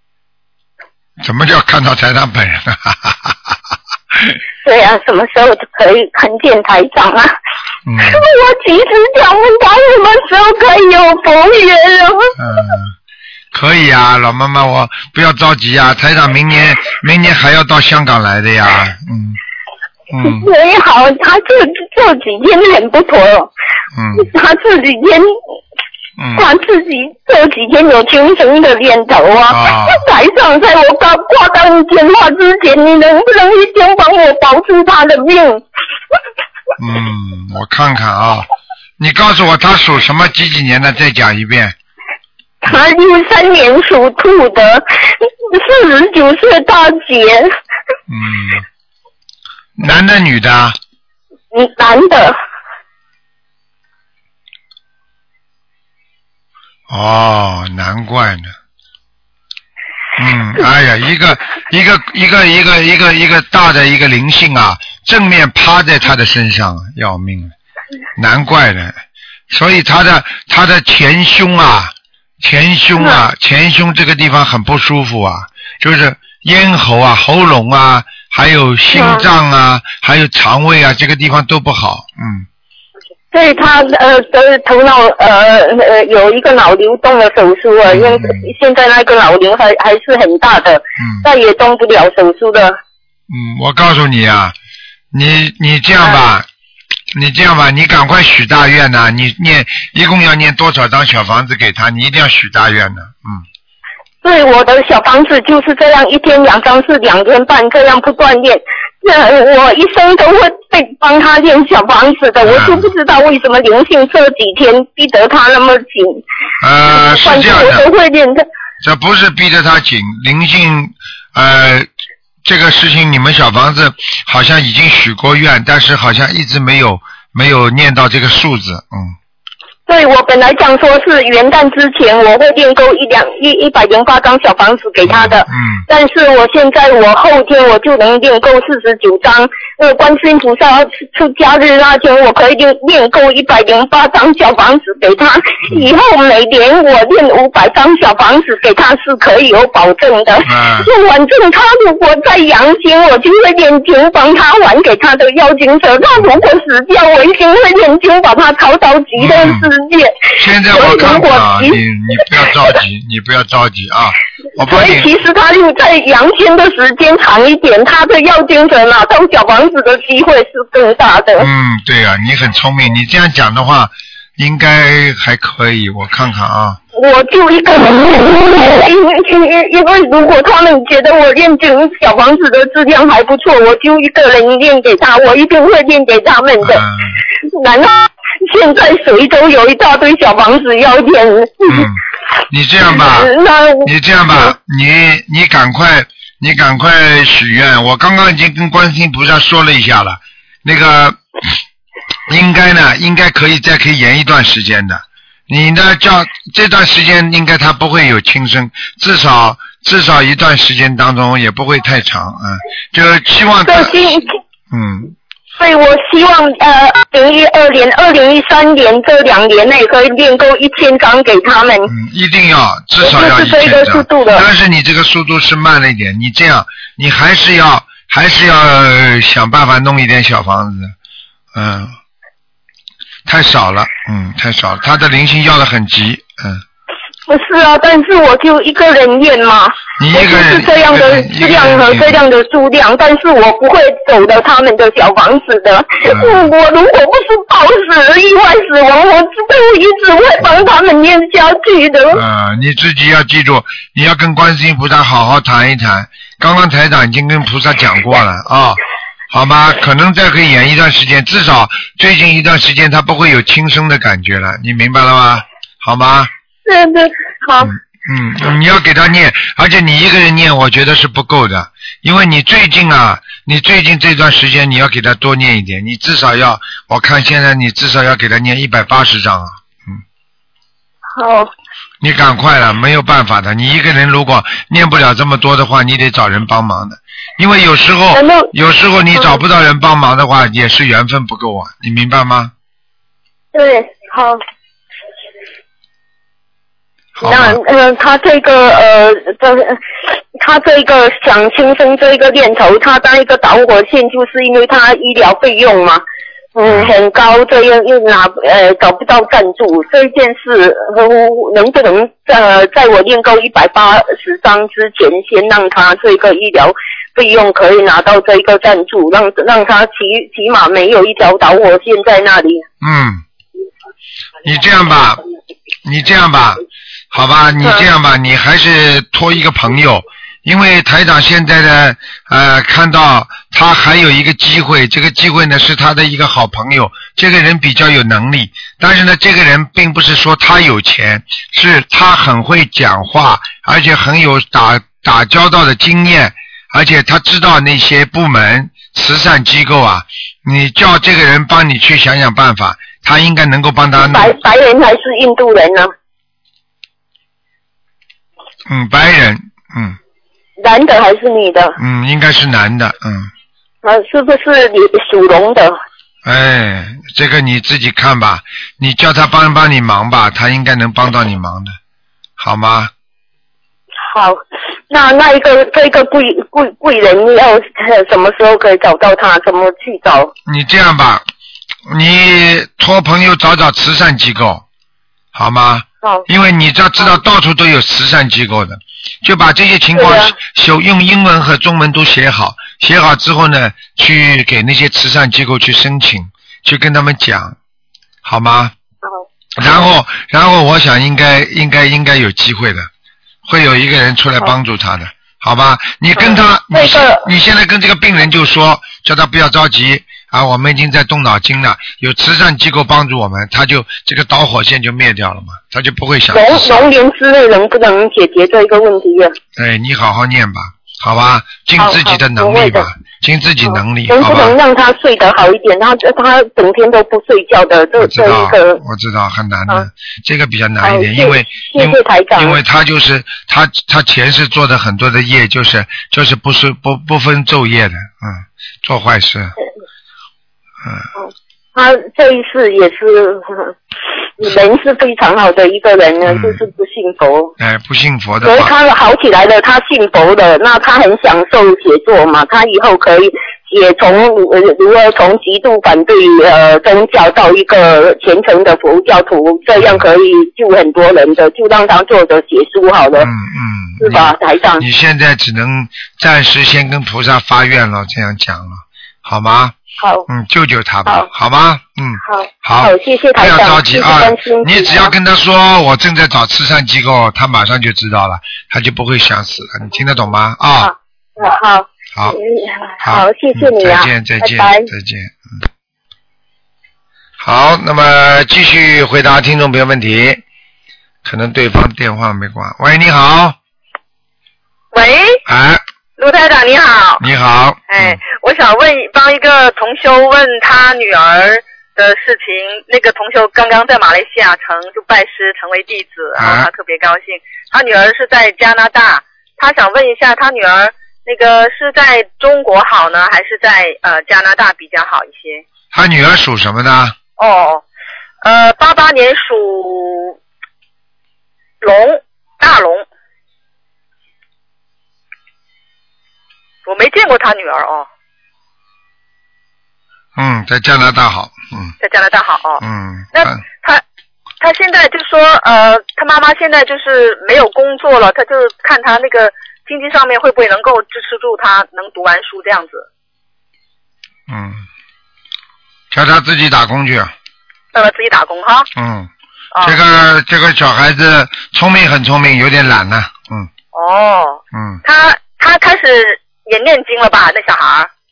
怎么叫看到台上本人了？对啊，什么时候可以看见台长啊？ 嗯我其实想问他什么时候可以有佛缘啊？嗯，可以啊，老妈妈，我不要着急啊，台长明年明年还要到香港来的呀，嗯嗯所以好，他这这几天很不妥哦。嗯他这几天，嗯，他自己这几天有轻生的念头啊啊。台上在我挂挂断电话之前，你能不能一定帮我保住他的命？嗯，我看看啊，你告诉我他属什么几几年的，再讲一遍。他六三年属兔的，四十九岁大姐，嗯，男的女的？啊男的，哦，难怪呢。嗯，哎呀，一个一个一个一个一个一个大的一个灵性啊，正面趴在他的身上啊，要命了，难怪呢。所以他的他的前胸啊，前胸啊，前胸这个地方很不舒服啊，就是咽喉啊、喉咙啊，还有心脏啊，还有肠胃啊，这个地方都不好。嗯，对他呃的头脑呃呃有一个脑瘤动了手术啊，因为嗯现在那个脑瘤还还是很大的，嗯。再也动不了手术的。嗯，我告诉你啊，你你这样吧，你这样吧，你赶快许大愿呐、你念一共要念多少张小房子给他？你一定要许大愿呢、嗯，对，我的小房子就是这样，一天两张是两天半，这样不断练。那我一生都会被帮他练小房子的，嗯我就不知道为什么灵性这几天逼得他那么紧。呃，是反这正样我的，都会练的。这不是逼着他紧，灵性，呃，这个事情你们小房子好像已经许过愿，但是好像一直没有没有念到这个数字，嗯，对我本来想说是元旦之前我会练够一两一一百零八张小房子给他的，嗯，但是我现在我后天我就能练够四十九张，那个观世音菩萨出家日那天我可以练练够一百零八张小房子给他，以后每年我练五百张小房子给他是可以有保证的。啊，就反正他如果在阳间，我就会念经帮他还给他的妖精者；他如果死掉，我一定会念经把他超到极乐世界。现在我看看啊，你你不要着急，你不要着急啊，我帮所以你其实他又在阳间的时间长一点，他的要精神拿到小房子的机会是更大的。嗯，对啊，你很聪明，你这样讲的话，应该还可以，我看看啊，我就一个人，因为因为因为如果他们觉得我练这种小房子的质量还不错，我就一个人练给他，我一定会练给他们的。嗯难道现在谁都有一大堆小房子要练？嗯，你这样吧，那我你这样吧，你你赶快，你赶快许愿。我刚刚已经跟观世音菩萨说了一下了，那个应该呢，应该可以再可以延一段时间的。你呢，叫这段时间应该他不会有轻生，至少至少一段时间当中也不会太长啊、嗯就希望他这今，嗯所以我希望呃，二零一二年、二零一三年这两年内可以练够一千张给他们。嗯，一定要至少要我一是这千个张速度，的但是你这个速度是慢了一点，你这样你还是要还是要呃想办法弄一点小房子，嗯，太少了，嗯，太少了，他的灵性要的很急，嗯，不是啊，但是我就一个人练嘛，你我一就个是人这样的一质个人一量个和人这样的数量，但是我不会走的他们的小房子的。嗯我如果不是暴死、意外死亡，我知道我一直会帮他们练下去 的。啊，你自己要记住，你要跟观世音菩萨好好谈一谈。刚刚台长已经跟菩萨讲过了啊，好吗？可能再可以延一段时间，至少最近一段时间他不会有轻生的感觉了，你明白了吗？好吗？对对，好，嗯，你要给他念，而且你一个人念，我觉得是不够的，因为你最近啊，你最近这段时间你要给他多念一点，你至少要，我看现在你至少要给他念一百八十章啊。好，你赶快了，没有办法的。你一个人如果念不了这么多的话，你得找人帮忙的，因为有时候难道有时候你找不到人帮忙的话，也是缘分不够啊，你明白吗？对，好。好那吧，呃，他这个呃，这他这个想轻生这个念头，他当一个导火线，就是因为他医疗费用嘛，嗯，很高，这样又拿呃找不到赞助，这件事呃能不能呃在我练够一百八十张之前，先让他这个医疗费用可以拿到这一个赞助，让让他起起码没有一条导火线在那里。嗯，你这样吧，你这样吧，好吧，你这样吧，你还是托一个朋友，因为台长现在的呃，看到他还有一个机会，这个机会呢是他的一个好朋友，这个人比较有能力，但是呢，这个人并不是说他有钱，是他很会讲话，而且很有打打交道的经验，而且他知道那些部门、慈善机构啊，你叫这个人帮你去想想办法，他应该能够帮他弄。白白人还是印度人呢、嗯，白人，嗯男的还是女的？嗯，应该是男的，嗯，啊，是不是你属龙的？哎，这个你自己看吧，你叫他帮帮你忙吧，他应该能帮到你忙的，好吗？好，那那一个这个贵贵贵人要呃什么时候可以找到他？怎么去找？你这样吧，你托朋友找找慈善机构，好吗？好，因为你知道知道到处都有慈善机构的，就把这些情况对啊写用英文和中文都写好，写好之后呢，去给那些慈善机构去申请，去跟他们讲，好吗？然后，然后我想应该应该应该有机会的，会有一个人出来帮助他的，好吧？你跟他，嗯那你现个你现在跟这个病人就说，叫他不要着急啊，我们已经在动脑筋了，有慈善机构帮助我们，他就这个导火线就灭掉了嘛，他就不会想自龙杀。龙年之内能不能解决这一个问题呀、啊哎，你好好念吧，好吧，尽好自己的能力吧好我会，嗯尽自己能力，能好不吧能？让他睡得好一点？他他整天都不睡觉的，这我知这一道个，我知道很难的，啊这个比较难一点，好因为谢谢因为台长因为他就是他他前世做的很多的业，就是就是不是不不分昼夜的，嗯，做坏事，他这一世也是呵呵人是非常好的一个人呢，嗯就是不信佛。哎，不信佛的所以话，他好起来了，他信佛了，那他很享受写作嘛，他以后可以也从呃如何从极度反对呃宗教到一个虔诚的佛教徒，这样可以救很多人的，就让他做着写书好了，嗯嗯，是吧，台长你？？你现在只能暂时先跟菩萨发愿了，这样讲了，好吗？好，嗯，救救他吧好，好吗？嗯，好，好谢谢不台要长，着急谢谢啊关心！你只要跟他说我正在找慈善机构，他马上就知道了，他就不会想死了。你听得懂吗？啊，好好好，好，谢谢嗯你啊，再见，再见，拜拜。再见。嗯，好，那么继续回答听众朋友问题。可能对方电话没挂。喂，你好，喂，哎，卢台长你好，你好，哎，我想问帮一个同修问他女儿的事情。那个同修刚刚在马来西亚城就拜师成为弟子，然后啊他特别高兴。他女儿是在加拿大，他想问一下他女儿那个是在中国好呢，还是在呃加拿大比较好一些？他女儿属什么呢？哦，呃，八八年属龙，大龙。我没见过他女儿哦，嗯，在加拿大好，嗯在加拿大好哦。嗯，那嗯他他现在就说，呃，他妈妈现在就是没有工作了，他就是看他那个经济上面会不会能够支持住他能读完书这样子。嗯，叫他自己打工去，啊让他自己打工哈。嗯。哦啊、这个这个小孩子聪明很聪明，有点懒呢、嗯哦，嗯他他开始也念经了吧？那小孩儿。